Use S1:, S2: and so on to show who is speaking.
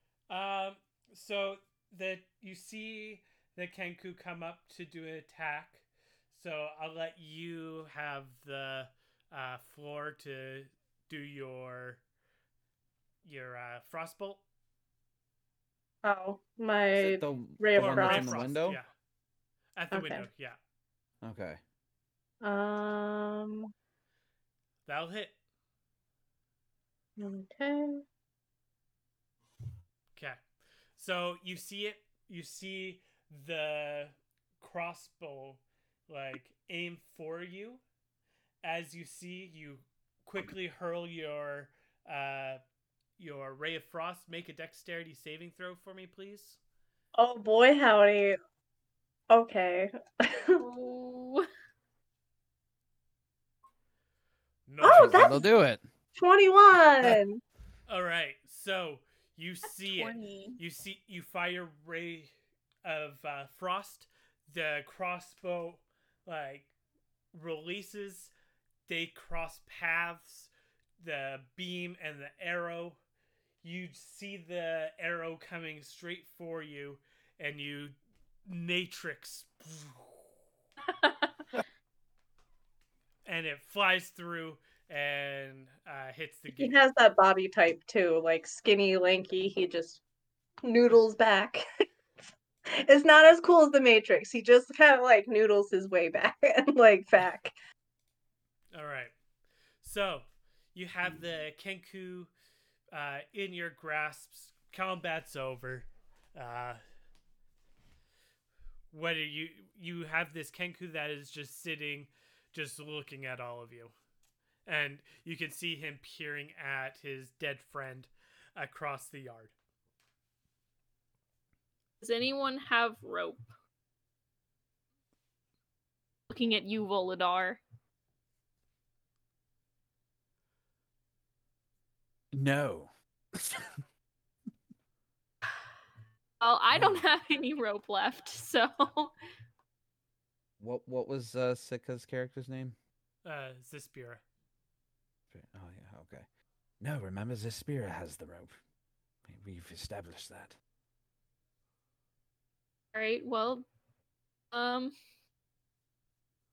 S1: Um, so that you see the Kenku come up to do an attack. So I'll let you have the uh, floor to do your your uh, frostbolt.
S2: Oh,
S3: Is
S2: my.
S3: it the
S2: ray of
S3: one
S1: Ray
S3: that's
S1: of
S3: in the
S1: Frost,
S3: window?
S1: Yeah. At the
S2: Okay.
S1: window, yeah.
S3: Okay.
S2: Um.
S1: That'll hit.
S2: Okay.
S1: Okay. So you see it. You see the crossbow like aim for you. As you see, you quickly hurl your uh your ray of frost. Make a dexterity saving throw for me, please.
S2: Oh boy, howdy. Okay.
S4: Oh.
S1: No.
S2: Oh, that's-
S3: That'll do it.
S2: 21.
S1: all right. So you see it.
S4: 20.
S1: You see, you fire ray of uh, frost. The crossbow like releases. They cross paths. The beam and the arrow. You see the arrow coming straight for you, and you matrix, and it flies through and uh, hits the
S2: he
S1: gate.
S2: has that body type too, like skinny, lanky. He just noodles back. it's not as cool as the Matrix. He just kind of like noodles his way back and like back.
S1: All right. So you have the Kenku uh, in your grasps. Combat's over. Uh, whether you you have this Kenku that is just sitting, just looking at all of you, and you can see him peering at his dead friend across the yard.
S4: Does anyone have rope? Looking at you, Voladar.
S3: No.
S4: Well, I don't
S3: No.
S4: have any rope left, so
S3: What what was uh Sika's character's name?
S1: Uh, Zispira.
S3: Oh yeah, okay. No, remember Zespira has the rope. We've established that.
S4: Alright, well um